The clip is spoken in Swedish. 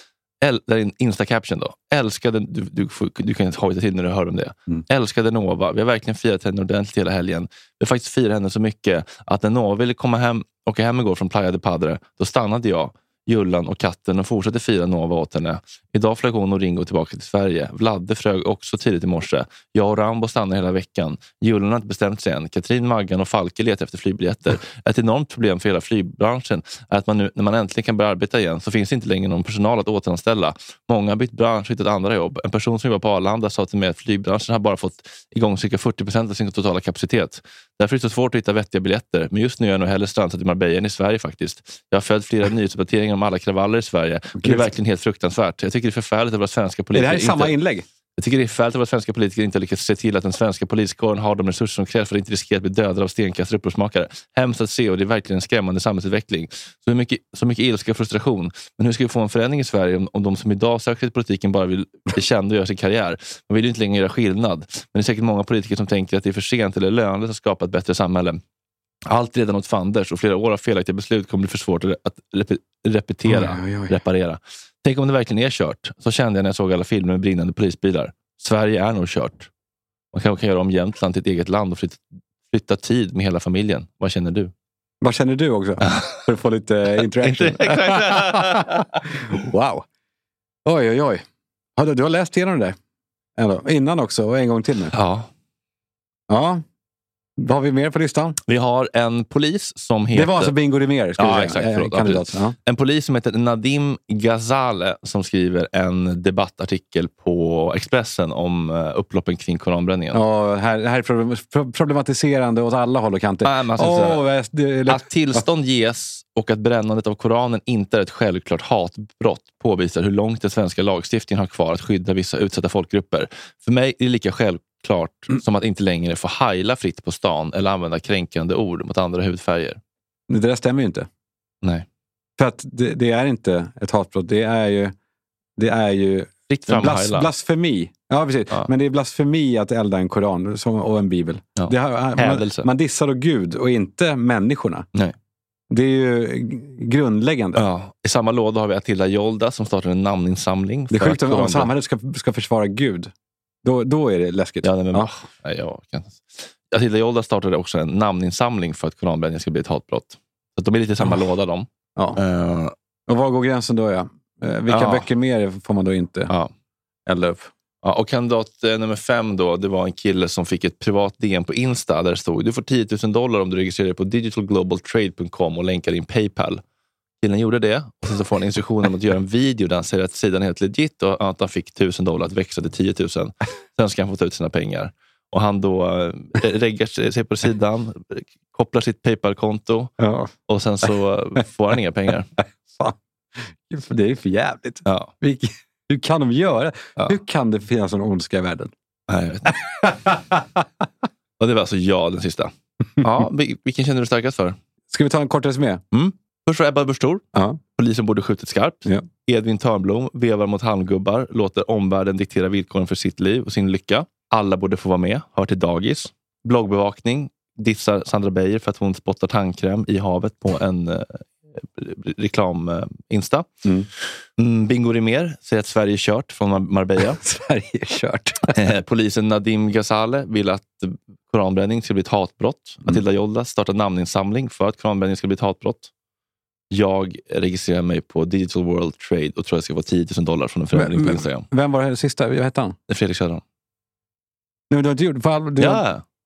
El, där är en Insta-caption då. Älskade, du, du, får- du kan hojta till när du hör om det. Älskade Nova. Vi har verkligen firat henne ordentligt hela helgen. Vi har faktiskt firat henne så mycket att när Nova ville komma hem, åka hem igår från Playa de Padre, då stannade jag, Jullan och katten och fortsatte fira Nova åt henne. Idag flög hon och Ringo tillbaka till Sverige. Vladde flög också tidigt i morse. Jag och Rambo stannar hela veckan. Jullan har inte bestämt sig än. Katrin, Maggan och Falke letar efter flygbiljetter. Ett enormt problem för hela flygbranschen är att man nu, när man äntligen kan börja arbeta igen så finns det inte längre någon personal att återanställa. Många har bytt bransch och hittat andra jobb. En person som jobbar på Arlanda sa till mig att flygbranschen har bara fått igång cirka 40 procent av sin totala kapacitet. Därför är det så svårt att hitta vettiga biljetter. Men just nu är jag nog hellre strandsatt i Marbella än i Sverige faktiskt. Jag har följt flera nyhetsuppdateringar om alla kravaller i Sverige. Och det är Gud. verkligen helt fruktansvärt. Jag tycker det är förfärligt att våra svenska Är det politiker här är samma inte... inlägg? Jag tycker det är färdigt att våra svenska politiker inte har lyckats se till att den svenska poliskåren har de resurser som krävs för att inte riskera att bli dödade av stenkastare och upprorsmakare. Hemskt att se och det är verkligen en skrämmande samhällsutveckling. Så hur mycket, så mycket ilska och frustration. Men hur ska vi få en förändring i Sverige om, om de som idag söker sig till politiken bara vill bli kända och göra sin karriär? Man vill ju inte längre göra skillnad. Men det är säkert många politiker som tänker att det är för sent eller lönlöst att skapa ett bättre samhälle. Allt redan åt fanders och flera år av felaktiga beslut kommer bli för svårt att re- att repe- repetera, reparera. Tänk om det verkligen är kört. Så kände jag när jag såg alla filmer med brinnande polisbilar. Sverige är nog kört. Man kanske kan göra om Jämtland till ett eget land och flytta, flytta tid med hela familjen. Vad känner du? Vad känner du också? För att få lite interaction. wow. Oj, oj, oj. Har du, du har läst igenom det där? Ändå. Innan också och en gång till nu? Ja. Ja. Vad har vi mer på listan? Vi har en polis som heter... Det var alltså Bingo Rimér, ska vi ja, säga. exakt, Eh, förlåt, ja, kandidat, precis. ja. En polis som heter Nadim Ghazale som skriver en debattartikel på Expressen om eh, upploppen kring koranbränningen. Ja, här, här är problem- pro- problematiserande åt alla håll och kanter. Nej, men alltså, Åh, så här, vad- det är lätt- att tillstånd ges och att brännandet av Koranen inte är ett självklart hatbrott påvisar hur långt den svenska lagstiftningen har kvar att skydda vissa utsatta folkgrupper. För mig är det lika självklart Mm. som att inte längre få heila fritt på stan eller använda kränkande ord mot andra hudfärger. Det där stämmer ju inte. Nej. För att det, det är inte ett hatbrott. Det är ju... Det är ju Fritt fram och heila. blasfemi. Ja, precis. Men det är blasfemi att elda en koran som, och en bibel. Ja. Det har, man, Hädelse. man dissar då Gud och inte människorna. Nej. Det är ju g- grundläggande. Ja. I samma låda har vi Attila Jolda som startar en namninsamling. Det är för sjukt om, om koranbränning. samhället ska, ska försvara Gud. Då, då är det läskigt. Ja, nej, men, nej, jag kan... Attila Jolda startade också en namninsamling för att koranbränningen ska bli ett hatbrott. Så att de är lite i Ah. samma låda de. Ja. Eh, Och var går gränsen då? Ja? Eh, Vilka Ja. böcker mer får man då inte elda upp? Ja, och kandidat eh, nummer fem då, det var en kille som fick ett privat DM på Insta där det stod du får 10 000 dollar om du registrerar dig på digitalglobaltrade.com och länkar in Paypal. Killen gjorde det och sen så får han instruktioner om att göra en video där han säger att sidan är helt legit och att han fick 1000 dollar att växa till 10 000. Sen ska han få ta ut sina pengar. Och han då eh, reggar sig sig på sidan, eh, kopplar sitt Paypal-konto Ja. och sen så eh, får han inga pengar. Det är ju för jävligt. Ja. Vilk- Hur kan de göra? Hur kan det finnas en ondska i världen? Nej, jag vet inte. Och det var alltså jag, den sista. Ja, vil- vilken känner du starkast för? Ska vi ta en kort resumé? Mm. Först var Ebba Busch Thor. Polisen borde skjutit skarpt. Ja. Edvin Törnblom vevar mot halmgubbar, låter omvärlden diktera villkoren för sitt liv och sin lycka. Alla borde få vara med, hör till dagis. Bloggbevakning dissar Sandra Beijer för att hon spottar tandkräm i havet på en eh, reklam-insta. Mm. Bingo Rimér säger att Sverige är kört från Mar- Marbella. Sverige är kört. Eh, Polisen Nadim Ghazale vill att koranbränning ska bli ett hatbrott. Mm. Matilda Jolda startar namninsamling för att koranbränning ska bli ett hatbrott. Jag registrerar mig på Digital World Trade och tror jag ska få 10 000 dollar från en förändring på Instagram. Vem var det här sista? Vad hette han? Det är Fredrik Söderholm. Nej, men du har inte gjort... för all- Du, Ja!